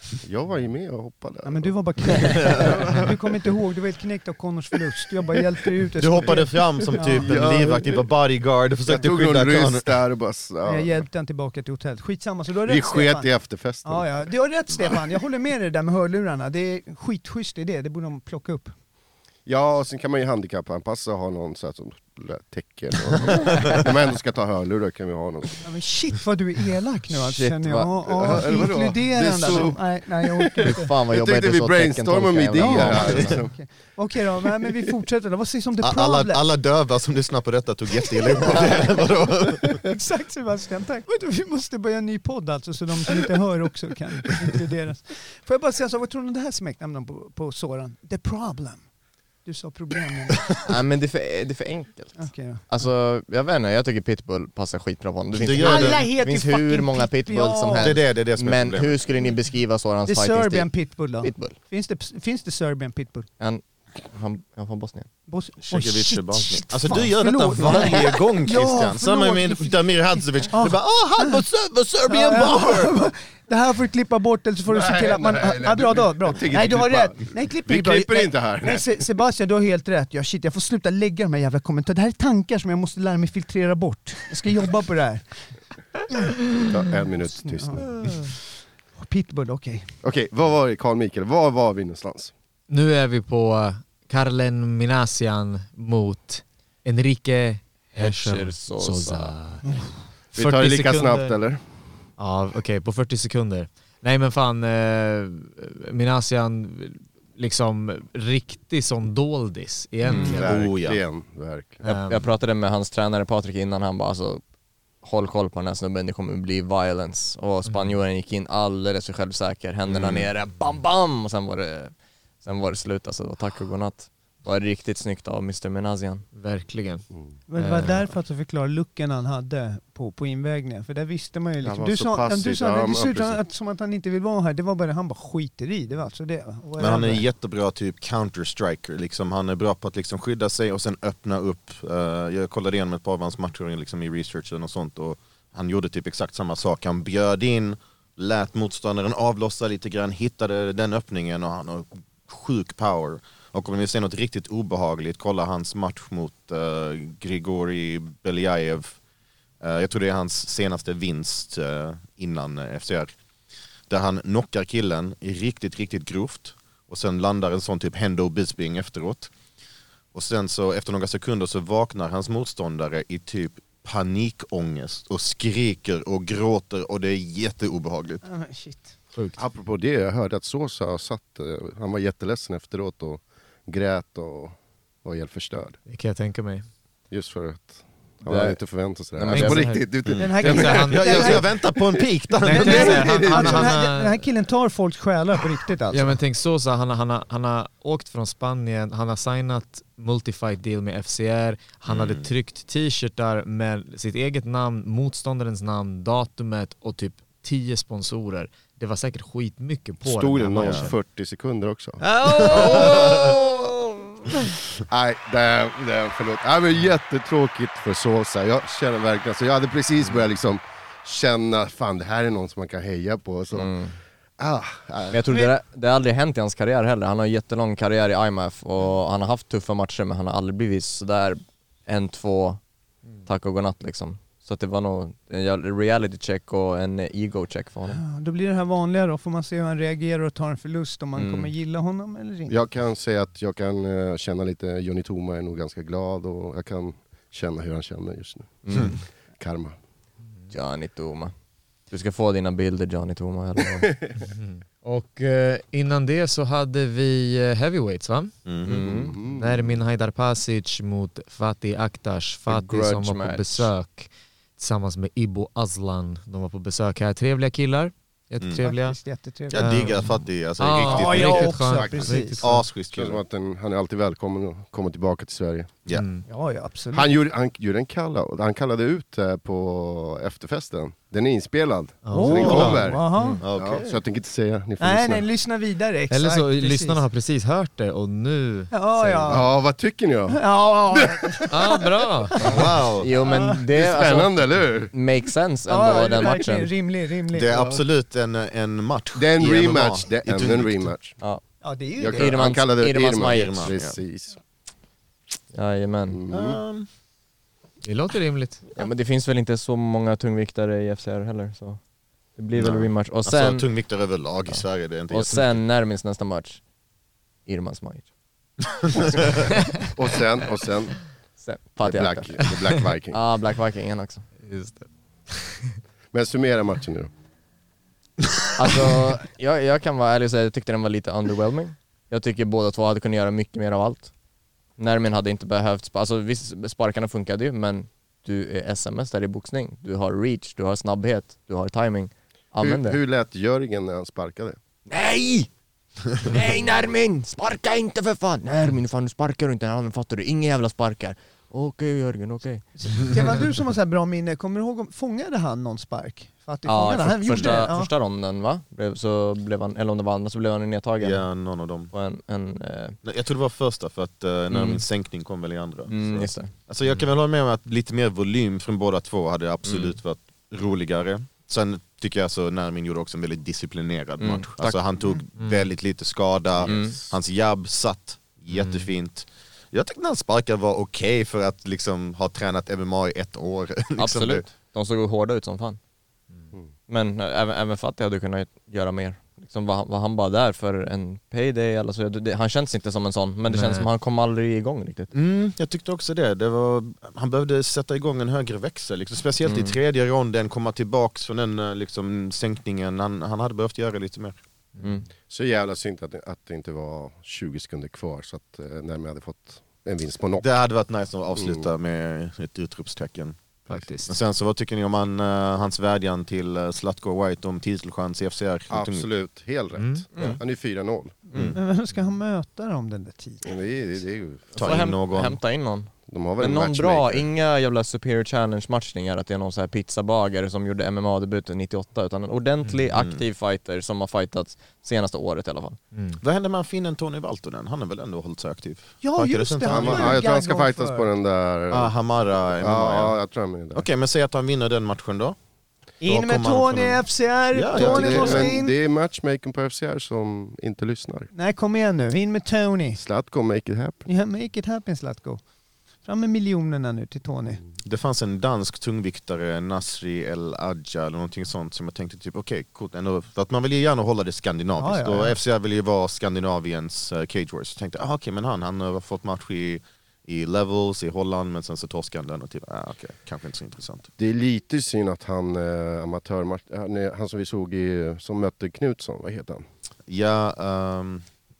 Jag var ju med och hoppade. Ja, men du var bara knäckt. Du kommer inte ihåg, du var helt knäckt av Connors förlust. Jag bara hjälpte dig ut. Du hoppade fram som typ en Ja. livvakt, typ en bodyguard och jag försökte tog någon skydda kameran. ryss där och bara... så- Men Jag Ja. hjälpte han tillbaka till hotellet. Skitsamma, så du har rätt Vi sket Stefan. i efterfesten. Ja, ja. Du har rätt Stefan, jag håller med dig där med hörlurarna. Det är skitschysst idé, det borde de plocka upp. Ja, och sen kan man ju handikappanpassa och ha någon så här som täcker. och- Om man ändå ska ta hörlurar kan vi ha någon. Ja, men shit vad du är elak nu alltså, Shit, känner jag. va? Ja, Eller ja, vadå? Det inkluderande. är så- Nej, nej, jag orkar inte. Fan vad Jag jobbar tänkte vi brainstormar om idéer här. Okej Liksom. Okej då, men, men vi fortsätter då. Vad sägs om The Problem? Alla, alla döva som lyssnar på detta tog jätteilla upp av det. Vadå? Exakt Sebastian, tack. Vet du, Vi måste börja en ny podd alltså, så de som inte hör också kan inkluderas. Får jag bara säga så, vad tror ni om det här smeknamnet på, på Soran? The Problem. Du sa problemen. Nej men det är för, det är för enkelt. Okej då. Alltså jag vet inte, jag tycker pitbull passar skitbra på honom. Det finns, Det gör Alla det. det heter finns ju hur fucking många pitbull pitbull, ja. som Det är helst. det, det är det som är Men problemet. hur skulle ni beskriva Sorans Det är Serbian fighting-stil? pitbull då? Pitbull. Finns det, finns det Serbian pitbull? Han, han, han från Bosnien. Bos- Oj, Cekovic shit, är bara- shit, Alltså fan, du gör detta förlåt, va? varje gång Christian. förlåt. Samma med Damir Hadzovic. Ah. Du bara åh han var ser- var Serbian Ja, ja. bomber! Det här får du klippa bort eller så får du se Nej, till att man... nej, nej, ja, bra, du- då, bra. jag tycker Nej, du inte har klippa. rätt. Nej, klipp Vi inte. bra. klipper Nej, inte här. Nej, Se- Sebastian, du har helt rätt. Ja, shit, jag får sluta lägga de här jävla kommentarerna. Det här är tankar som jag måste lära mig filtrera bort. Jag ska jobba på det här. Ta en minut tyst nu. Pitbull, okej. Oh, Okej, vad var det Carl Mikael, var var vi någonstans? Nu är vi på eh, Karlen Minasian mot Enrique Herschel Herschel Sosa. Sosa. Vi tar det 40 lika sekunder. snabbt eller? Ja, okej, på 40 sekunder. Nej men fan, eh, Minasian liksom riktig sån doldis egentligen. Oh, ja. Mm. Verkligen, verkligen. Ehm. Jag, jag pratade med hans tränare Patrik innan, han bara alltså Håll koll på den här snubben, det kommer bli violence. Och spanjoren gick in alldeles för självsäker, händerna nere, bam bam! Och sen var det, sen var det slut alltså, det var tack och godnatt. Det var riktigt snyggt av Mr Menazian. Verkligen. Men det var Eh. därför att du förklarade luckan han hade på, på invägningen, för där visste man ju Han liksom. var Du så sa, passiv. du sa Ja, det, men det ser ut precis. att, som att han inte vill vara här, det var bara det, han bara skiter i det. Var alltså det. Och Men han är jag- jättebra typ counter-striker, liksom. han är bra på att liksom skydda sig och sen öppna upp. Eh, jag kollade igenom ett par av hans matcher liksom, i researchen och sånt och han gjorde typ exakt samma sak. Han bjöd in, lät motståndaren avlossa lite grann, hittade den öppningen och han har sjuk power. Och om ni vill se något riktigt obehagligt, kolla hans match mot eh, Grigori Beliaev. Eh, jag tror det är hans senaste vinst eh, innan eh, FCR där han knockar killen riktigt, riktigt grovt och sen landar en sån typ Hendo Bisping efteråt. Och sen så efter några sekunder så vaknar hans motståndare i typ panikångest och skriker och gråter och det är jätteobehagligt. Ah, men Shit. Sjukt. Apropå det, jag hörde att Sosa satt, eh, han var jätteledsen efteråt och grät och var helt förstörd. Det kan jag tänka mig. Just för att han Det- hade inte förväntat sig det här. Nej, men Alltså på det- riktigt, du, Mm. Den här Jag tänkte killen, han- Jag, jag, jag väntar på en peak Nej, jag där. tänkte säga, han- han- alltså, den, här, han den här har- killen tar folks själar på riktigt alltså. Ja men tänk så, så han, han, har- han har åkt från Spanien, han har signat multifight deal med FCR, han Mm. hade tryckt t-shirtar med sitt eget namn, motståndarens namn, datumet och typ 10 sponsorer. Det var säkert skitmycket på stod det den här matchen. någons 40 sekunder också. Nej, det, det, förlåt. Nej, men jättetråkigt för Sosa. Jag känner verkligen, så jag hade precis börjat liksom känna, fan det här är någon som man kan heja på. Så. Ah, Men jag tror det, det har aldrig hänt i hans karriär heller. Han har en jättelång karriär i IMF och han har haft tuffa matcher men han har aldrig blivit sådär en, två, tack och godnatt liksom. Så att det var nog en jävla reality check och en ego check för honom. Ja, Då blir det här vanliga då, får man se hur han reagerar och tar en förlust, om man Mm. kommer gilla honom eller inte. Jag kan säga att jag kan eh, känna lite, Johnny Toma är nog ganska glad och jag kan känna hur han känner just nu. Mm. Karma. Johnny Toma. Du ska få dina bilder Johnny Toma. Eller Och eh, innan det så hade vi eh, heavyweights va? mm. Nermin Haidarpasic mot Fatih Aktash. Fatih grudge som var på match. besök tillsammans med Ibo Aslan. De var på besök här. Trevliga killar. Jättetrevliga. Mm, Faktiskt jättetrevligt. Jag diggar Fatih, alltså Ah, Ja, riktigt. jag riktigt också, skönt. precis. Riktigt skönt. Asschysst Känns kille. som att den, han är alltid välkommen att komma tillbaka till Sverige. Ja. Mm. Ja, ja absolut. Han gjorde, han gjorde en kalla, han kallade ut eh, på efterfesten. Den är inspelad. Så den Åh, kommer. aha. Ja, så jag tänker inte säga, ni får Nej, lyssna. nej, lyssna vidare. Exakt, Eller så precis. lyssnarna har precis hört det och nu... Ja, säger- ja. Ja, vad tycker ni då? Ja, ja. Ah, bra! Wow. Jo men Ah. Det det är alltså, spännande, eller hur? makes sense ändå ja, ja, den verkligen. matchen. Rimlig, rimlig. Det är absolut en, en match. Det är en i MMA. rematch. Det är ännu en rematch. Ja. Ja, det är ju Jag, det. kan- han kallade det Irmans Irma. Irma. Precis. Mm. Jajamän. Um, Det låter rimligt. Ja men det finns väl inte så många tungviktare i FCR heller så det blir väl Nej. rematch. Och sen, Alltså tungviktare överlag i Sverige, det är inte och sen Nermins nästa match, Irman Smajic. Och sen, och sen, Sen the Fatih Black, Aktash. the Black Viking. Ja, ah, Black Vikingen också. Just det. Men summera matchen nu då. Alltså, jag, jag kan vara ärlig och säga att jag tyckte den var lite underwhelming. Jag tycker båda två hade kunnat göra mycket mer av allt. Nermin hade inte behövt, spa- alltså visst sparkarna funkade ju men du är SMS där i boxning. Du har reach, du har snabbhet, du har timing. Använd Hur, det. hur lät Jörgen när han sparkade? Nej! Nej Nermin, sparka inte för fan! Nermin, fan du sparkar inte. Ja men fattar du, inga jävla sparkar. Okej Jörgen, okej. Det var du som har så här bra minne, kommer du ihåg, om, fångade han någon spark? För att du Ja, fångade, för- han första, gjorde det. Ja. första ronden va? Blev, så blev han, eller om det var andra så blev han nedtagen. Ja, någon av dem. På en, en eh, Nej, Jag tror det var första för att eh, när Mm. min sänkning kom väl i andra. mm, så. just det. Alltså jag kan väl hålla med om att lite mer volym från båda två Mm. hade absolut varit roligare. Sen tycker jag så Nermin gjorde också en väldigt disciplinerad Mm, match. tack. Alltså han tog väldigt lite skada, Mm. hans jabb satt jättefint. Jag tyckte hans sparkar var okej för att liksom ha tränat MMA i ett år. liksom Absolut. De såg hårda ut som fan. Men eh, även, även Fatih hade kunnat göra mer. Liksom var, han- var han bara där för en payday eller så, det, det, han känns inte som en sån, men det känns som han kom aldrig igång riktigt. Mm, jag tyckte också det. det var, han behövde sätta igång en högre växel. Liksom, speciellt i tredje ronden, komma tillbaks från den eh, liksom, sänkningen. Han, han hade behövt göra lite mer. Mm. Så jävla synd att, det- att det inte var 20 sekunder kvar så att eh, Nermin hade fått en vinst på knock. Det hade varit nice att avsluta med ett utropstecken. Men Faktiskt. sen så vad tycker ni om han, eh, hans vädjan till uh, Zlatko White om titelchans i FCR? Absolut, helt rätt. Han är 4-0. Men vem ska han möta då om den där tiden? Men Det är, det är, det är, ju- Ta in någon. Hämta in någon. de har väl Men en någon matchmaker. bra, inga jävla superior challenge matchningar att det är någon så här pizzabagare som gjorde MMA-debuten 98 utan en ordentlig aktiv fighter som har fightats senaste året i alla fall. Vad hände med finnen Tony Valtonen? Han har väl ändå hållit sig aktiv? Ja, Sparkades just inte det, han? Han, var ju ja, jag tror han ska gaggång fightas för. på den där... Ah, Hamara MMA, ja, ja. ja, Okej, jag tror han är där. men säg att han vinner den matchen då. In med kommer han Tony i från- FCR, jag Tony tycker- måste det, in. men det är matchmakern på FCR som inte lyssnar. Nej kom igen nu, in med Tony. Zlatko, make it happen. Yeah, make it happen Zlatko. Fram med miljonerna nu till Tony. Det fanns en dansk tungviktare, Nasri El Adja eller någonting sånt som jag tänkte typ okej, coolt ändå. För att man vill ju gärna hålla det skandinaviskt Ja, ja, ja. och FCR vill ju vara Skandinaviens eh, Cage Wars. Så tänkte jag ah, okej men han, han har fått match i, i levels i Holland men sen så torskade han den och typ ah, okej, kanske inte så intressant. Det är lite synd att han eh, amatörmatch... Han, är- han som vi såg i, som mötte Knutsson, vad heter han? Ja, ehm,